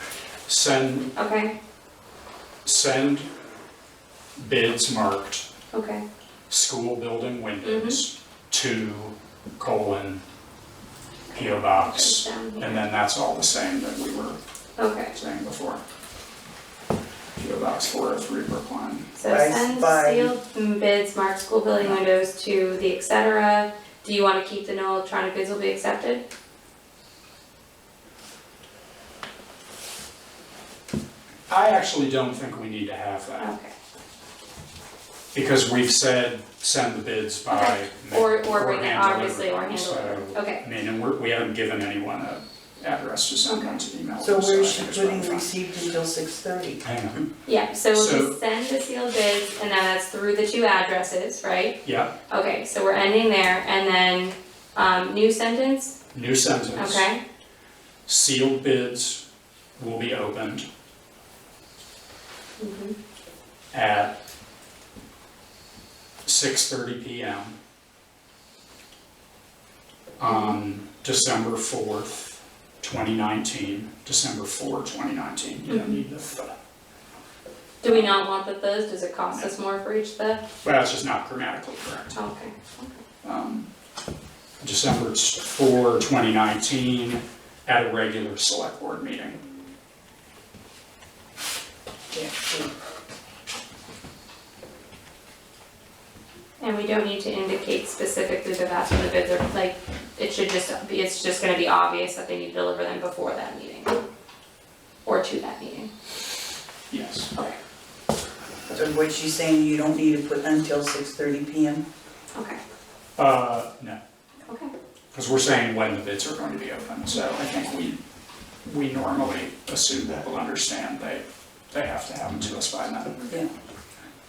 Send, okay, send bids marked okay, school building Mm-hmm. windows to colon PO box. It's down here. And then that's all the same that we were okay. saying before. PO box four oh three Brookline. So By- send by- sealed bids, mark school building windows to the et cetera. Do you wanna keep the no electronic bids will be accepted? I actually don't think we need to have that Okay, because we've said send the bids by. Okay. or, or bring it, hand obviously, or delivery. handle it, So- okay, I mean, and we're, we haven't given anyone a address to send them to email. So them, I we're think it's putting fine. received until six thirty. Hang on, yeah, so we'll So- just send the sealed bids, and now that's through the two addresses, right? yeah, Okay, so we're ending there, and then, um, new sentence, new sentence. okay, Sealed bids will be opened Mhm. at six thirty PM on December fourth, twenty nineteen, December 4, 2019. You don't need the, th- Do we not want the those, does it cost us more for each the, well, it's just not grammatically correct. okay, um, December 4, 2019, at a regular select board meeting. and we don't need to indicate specifically that that's when the bids are, like, it should just be, it's just gonna be obvious that they need to deliver them before that meeting. Or to that meeting, Yes. okay, So what she's saying, you don't need to put until six thirty PM? okay, Uh, no, okay, because we're saying when the bids are going to be open, so I think we, we normally assume that we'll understand they, they have to have them to us by then. Yeah.